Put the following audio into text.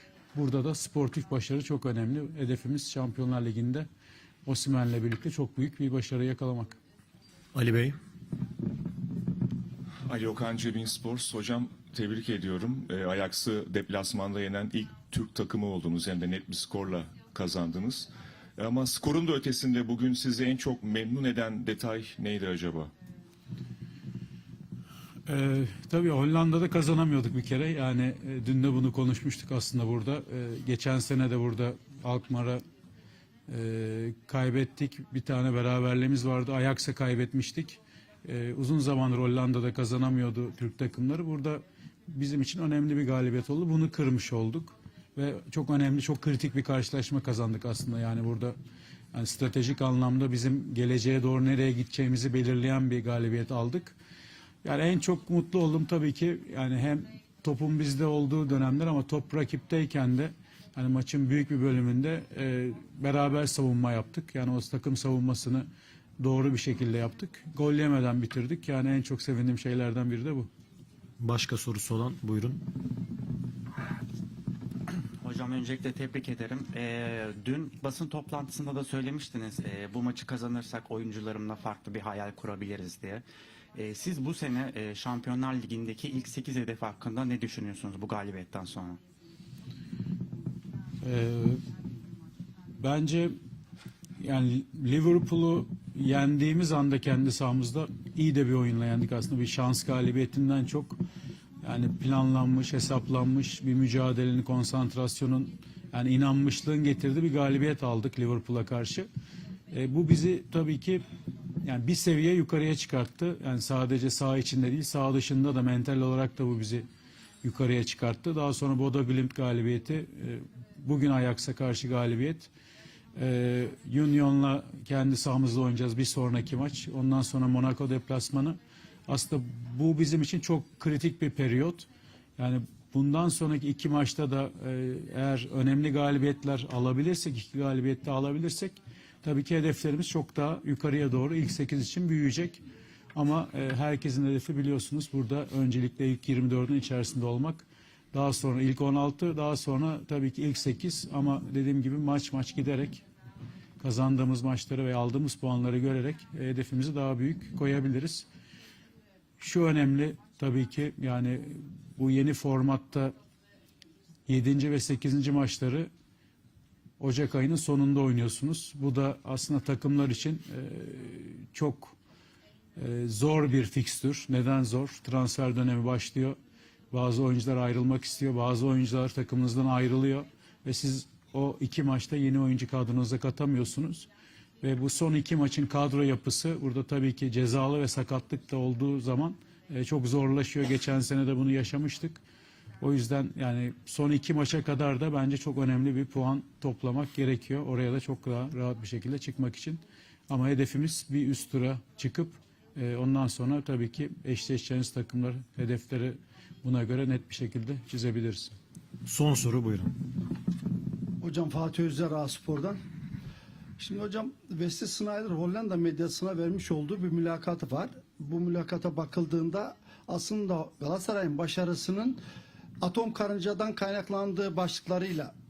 Burada da sportif başarı çok önemli. Hedefimiz Şampiyonlar Ligi'nde Osimhen'le birlikte çok büyük bir başarı yakalamak. Ali Bey, Ali Okan Cebin Sports. Hocam tebrik ediyorum. E, Ajax'ı deplasmanda yenen ilk Türk takımı oldunuz. Hem de net bir skorla kazandınız. E, ama skorun da ötesinde bugün sizi en çok memnun eden detay neydi acaba? Ee, tabii Hollanda'da kazanamıyorduk bir kere. Yani e, dün de bunu konuşmuştuk aslında burada. Ee, geçen sene de burada Alkmaar'a e, kaybettik. Bir tane beraberliğimiz vardı. Ajax'a kaybetmiştik. Ee, uzun zamandır Hollanda'da kazanamıyordu Türk takımları. Burada bizim için önemli bir galibiyet oldu. Bunu kırmış olduk. Ve çok önemli, çok kritik bir karşılaşma kazandık aslında. Yani burada yani stratejik anlamda bizim geleceğe doğru nereye gideceğimizi belirleyen bir galibiyet aldık. Yani en çok mutlu oldum tabii ki yani hem topun bizde olduğu dönemler ama top rakipteyken de hani maçın büyük bir bölümünde e, beraber savunma yaptık. Yani o takım savunmasını doğru bir şekilde yaptık. Gol yemeden bitirdik. Yani en çok sevindiğim şeylerden biri de bu. başka sorusu olan buyurun. Hocam öncelikle tebrik ederim. Ee, dün basın toplantısında da söylemiştiniz e, bu maçı kazanırsak oyuncularımla farklı bir hayal kurabiliriz diye. Ee, siz bu sene e, Şampiyonlar Ligi'ndeki ilk 8 hedef hakkında ne düşünüyorsunuz bu galibiyetten sonra? Ee, bence yani Liverpool'u yendiğimiz anda kendi sahamızda iyi de bir oyunla yendik aslında bir şans galibiyetinden çok yani planlanmış, hesaplanmış bir mücadelenin, konsantrasyonun yani inanmışlığın getirdiği bir galibiyet aldık Liverpool'a karşı. E, bu bizi tabii ki yani bir seviye yukarıya çıkarttı. Yani sadece saha içinde değil, saha dışında da mental olarak da bu bizi yukarıya çıkarttı. Daha sonra Bodo Glimt galibiyeti, e, bugün Ajax'a karşı galibiyet. E, Union'la kendi sahamızda oynayacağız bir sonraki maç. Ondan sonra Monaco deplasmanı. Aslında bu bizim için çok kritik bir periyot. Yani bundan sonraki iki maçta da e, eğer önemli galibiyetler alabilirsek, iki galibiyette alabilirsek tabii ki hedeflerimiz çok daha yukarıya doğru ilk 8 için büyüyecek. Ama e, herkesin hedefi biliyorsunuz burada öncelikle ilk 24'ün içerisinde olmak. Daha sonra ilk 16, daha sonra tabii ki ilk 8 ama dediğim gibi maç maç giderek kazandığımız maçları ve aldığımız puanları görerek e, hedefimizi daha büyük koyabiliriz. Şu önemli tabii ki yani bu yeni formatta 7. ve 8. maçları Ocak ayının sonunda oynuyorsunuz. Bu da aslında takımlar için e, çok e, zor bir fikstür. Neden zor? Transfer dönemi başlıyor. Bazı oyuncular ayrılmak istiyor. Bazı oyuncular takımınızdan ayrılıyor. Ve siz o iki maçta yeni oyuncu kadronuza katamıyorsunuz. Ve bu son iki maçın kadro yapısı burada tabii ki cezalı ve sakatlık da olduğu zaman e, çok zorlaşıyor. Geçen sene de bunu yaşamıştık. O yüzden yani son iki maça kadar da bence çok önemli bir puan toplamak gerekiyor. Oraya da çok daha rahat bir şekilde çıkmak için. Ama hedefimiz bir üst tura çıkıp e, ondan sonra tabii ki eşleşeceğiniz takımlar hedefleri buna göre net bir şekilde çizebiliriz. Son soru buyurun. Hocam Fatih Özler A Spor'dan. Şimdi hocam Wesley Sneijder Hollanda medyasına vermiş olduğu bir mülakatı var. Bu mülakata bakıldığında aslında Galatasaray'ın başarısının atom karıncadan kaynaklandığı başlıklarıyla